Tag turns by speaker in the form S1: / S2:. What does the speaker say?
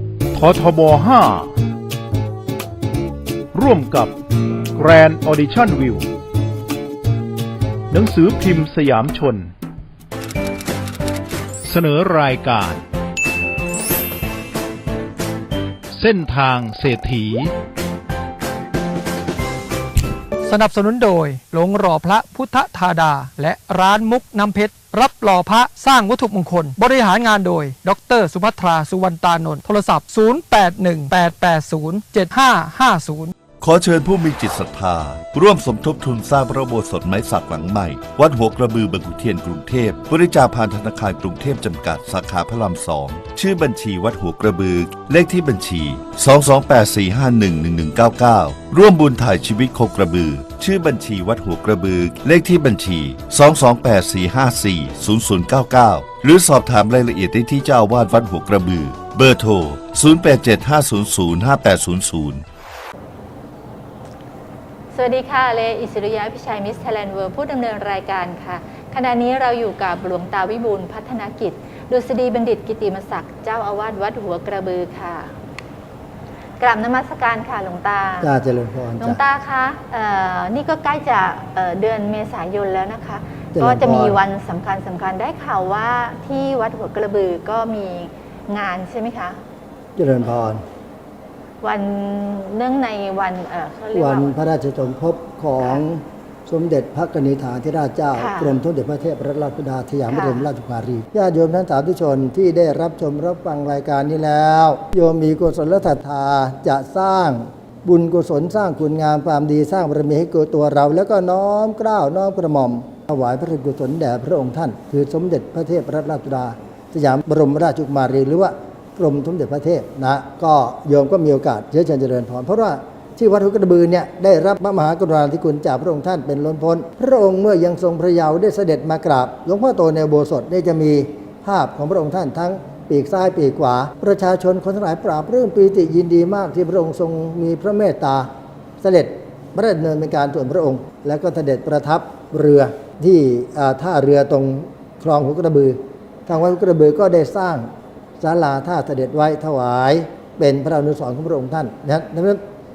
S1: ททบ 5 ร่วมกับ Grand Audition View หนังสือพิมพ์สยามชน เสนอรายการ เส้นทางเศรษฐี
S2: สนับสนุนโดย หลงรอพระพุทธธาดา และร้านมุกน้ำเพชร รับหล่อพระสร้างวัตถุมงคล บริหารงานโดย ดร สุภัทรา สุวรรณตานนท์โทรศัพท์ 0818807550
S3: ขอเชิญผู้มีจิตศรัทธา ร่วมสมทบทุนสร้างพระโบสถ์ไม้สักหลังใหม่ วัดหัวกระบือบางขุนเทียนกรุงเทพบริจาคผ่านธนาคารกรุงเทพจำกัดสาขาพระรามสองชื่อบัญชีวัดหัวกระบือ เลขที่บัญชี 228451199 ร่วมบุญถ่ายชีวิตโคกระบือ ชื่อบัญชีวัดหัวกระบือ เลขที่บัญชี 2284540099 หรือสอบถามรายละเอียดได้ที่เจ้าอาวาสวัดหัวกระบือ เบอร์โทร 0875005800
S4: สวัสดีค่ะ เล อิสริยะพิชัยมิสไทยแลนด์เวิร์ผู้ดำเนินรายการค่ะ ขณะนี้เราอยู่กับหลวงตาวิบูลพัฒนกิจ ดุษฎีบัณฑิตกิติมศักดิ์ เจ้าอาวาสวัดหัวกระบือค่ะ กราบนมัสการค่ะหลวงตา
S5: จ้าเจริญพร
S4: หลวง
S5: จ้ะ
S4: ตาคะเอ่อนี่ก็ใกล้จะเอ่อเดือนเมษายนแล้วนะคะ
S5: เจริญพร
S4: ก็จะมีวันสำคัญสำคัญได้ข่าวว่าที่วัดหัวกระบือก็มีงานใช่ไหมคะ
S5: เจริญพร
S4: วันเนื่องในวันเอ่อเขาเรียก
S5: วั
S4: ว่า
S5: นพระราชสมภพของ สมเด็จพระกนิษฐาธิราชเจ้า
S4: ค่ะ
S5: กรมทุนเด็จพระเทพรัตนราชสุดาสยามบ
S4: ค่ะ
S5: รมราชกุมารีญาติโยมท่านสาธุชนที่ได้รับชมรับฟังรายการนี้แล้ว โยมมีกุศลศรัทธาจะสร้างบุญกุศลสร้างคุณงามความดีสร้างบารมีให้เกิดตัวเรา แล้วก็น้อมเกล้าวน้อมกระหม่อมถวายพระราชกุศลแด่พระองค์ท่าน คือสมเด็จพระเทพรัตนราชสุดาสยามบรมราชกุมารีหรือว่ากรมสมเด็จพระเทพนะก็โยมก็มีโอกาสเชื้อเชิญเจริญพรเพราะว่า ที่วัดหุกระบือเนี่ยได้รับมหากรุณาธิคุณจากพระองค์ท่านเป็นล้นพ้น พระองค์เมื่อยังทรงพระเยาว์ได้เสด็จมากราบหลวงพ่อโตในโบสถได้จะมีภาพของพระองค์ท่านทั้งปีกซ้ายปีกขวา ประชาชนคนทั้งหลายปราบปลื้มปีติยินดีมากที่พระองค์ทรงมีพระเมตตา เสด็จพระราดำเนินเป็นการส่วนพระองค์ แล้วก็เสด็จประทับเรือที่ท่าเรือตรงคลองหัวกระบือ ทางวัดหัวกระบือก็ได้สร้างศาลาท่าเสด็จไว้ถวาย เป็นพระอนุสรณ์ของพระองค์ท่านนะดังนั้น